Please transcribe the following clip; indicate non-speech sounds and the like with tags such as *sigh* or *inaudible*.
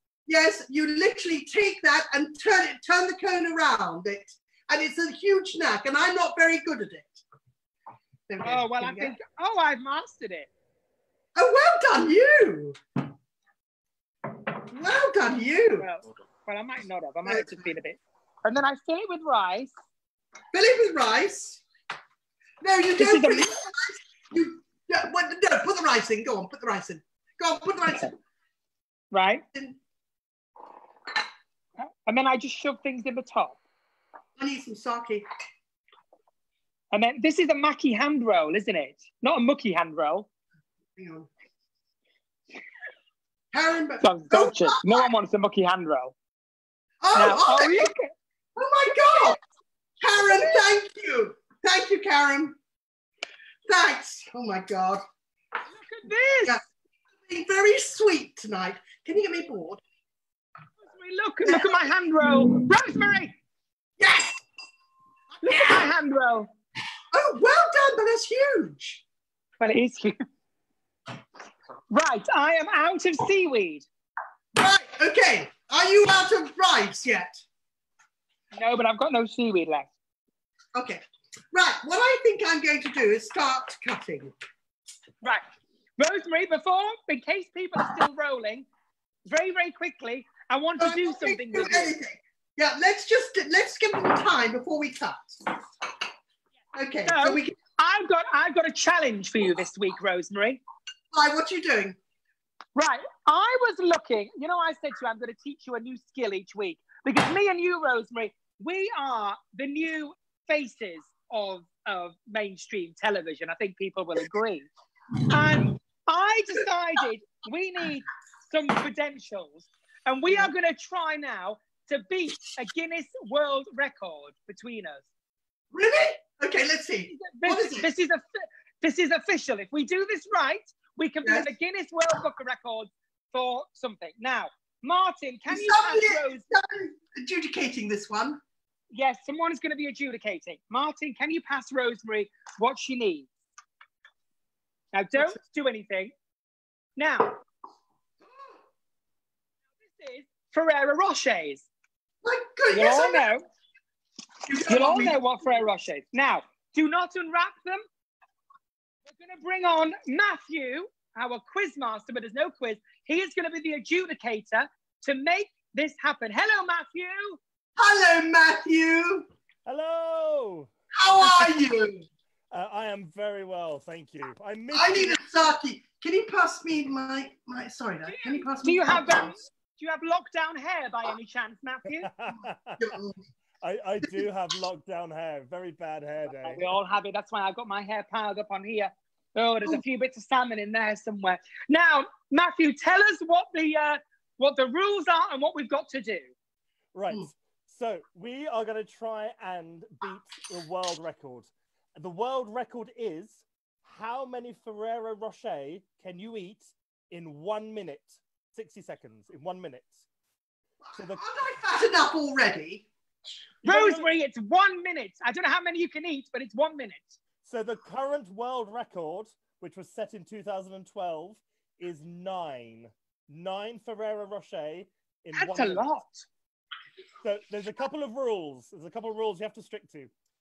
Yes, you literally take that and turn it, turn the cone around it, and it's a huge snack. And I'm not very good at it. Go. Oh well, I think. Oh, I've mastered it. Oh, well done, you. Well done, you. Well, well, I might not have. I might have just been a bit. And then I fill it with rice. Fill it with rice. No, you This don't is a- fill it with rice. You no, what- no, put the rice in. Go on, put the rice in. Go on, put the rice in. right? And then I just shove things in the top. I need some sake. And then this is a maki hand roll, isn't it? Not a mucky hand roll. Hang on. Karen, but So don't you? No one wants a mucky hand roll. oh, Now, oh, oh, look at oh my God, Karen, thank you, thank you, Karen. Thanks. Oh my God. Look at this. Yeah. Being very sweet tonight. Can you get me a board? Rosemary, look, look at my hand roll. Rosemary, Yes. look at my hand roll. Oh, well done. But that's huge. Well, it is huge. Right, I am out of seaweed. Right. Okay. Are you out of rice yet? No, but I've got no seaweed left. Okay. Right. What I think I'm going to do is start cutting. Right. Rosemary, before, in case people are still rolling, very, very quickly, I want to do something do with you. anything. Yeah. Let's just let's give them time before we cut. Okay. No. So we can. I've got I've got a challenge for you this week, Rosemary. Hi. What are you doing? Right. I was looking, you know, I said to you, I'm going to teach you a new skill each week because me and you, Rosemary, we are the new faces of, of mainstream television. I think people will agree. And I decided we need some credentials and we are going to try now to beat a Guinness World Record between us. Really? Okay. Let's see. This, What is it? this is a this is official. If we do this right, we can be in the Guinness World Book of Records for something. Now, Martin, can Is you pass Rose? Adjudicating this one. Yes, someone is going to be adjudicating. Martin, can you pass Rosemary what she needs? Now, don't do anything. Now, this is Ferrero Rochers. My goodness. all I know. You all know what Ferrero Rocher is. Now, do not unwrap them. We're going to bring on Matthew, our quiz master, but there's no quiz. He is going to be the adjudicator to make this happen. Hello, Matthew. Hello, Matthew. Hello. How are you? *laughs* Uh, I am very well, thank you. I I need you. a sake. Can you pass me my my? Sorry, Dad. Can you pass me? Do me? you have um, do you have lockdown hair by any chance, Matthew? *laughs* I, I do have lockdown hair. Very bad hair day. we all have it. That's why I've got my hair piled up on here. Oh, there's a few bits of salmon in there somewhere. Now, Matthew, tell us what the uh, what the rules are and what we've got to do. Right. Mm. So we are going to try and beat the world record. The world record is how many Ferrero Rocher can you eat in one minute? 60 seconds in one minute. So the, Aren't I fat enough already? You don't know- Rosemary, it's one minute. I don't know how many you can eat, but it's one minute. So the current world record, which was set in 2012, is nine. Nine Ferrero Rocher in That's one a minute. lot. So there's a couple of rules. There's a couple of rules you have to stick to.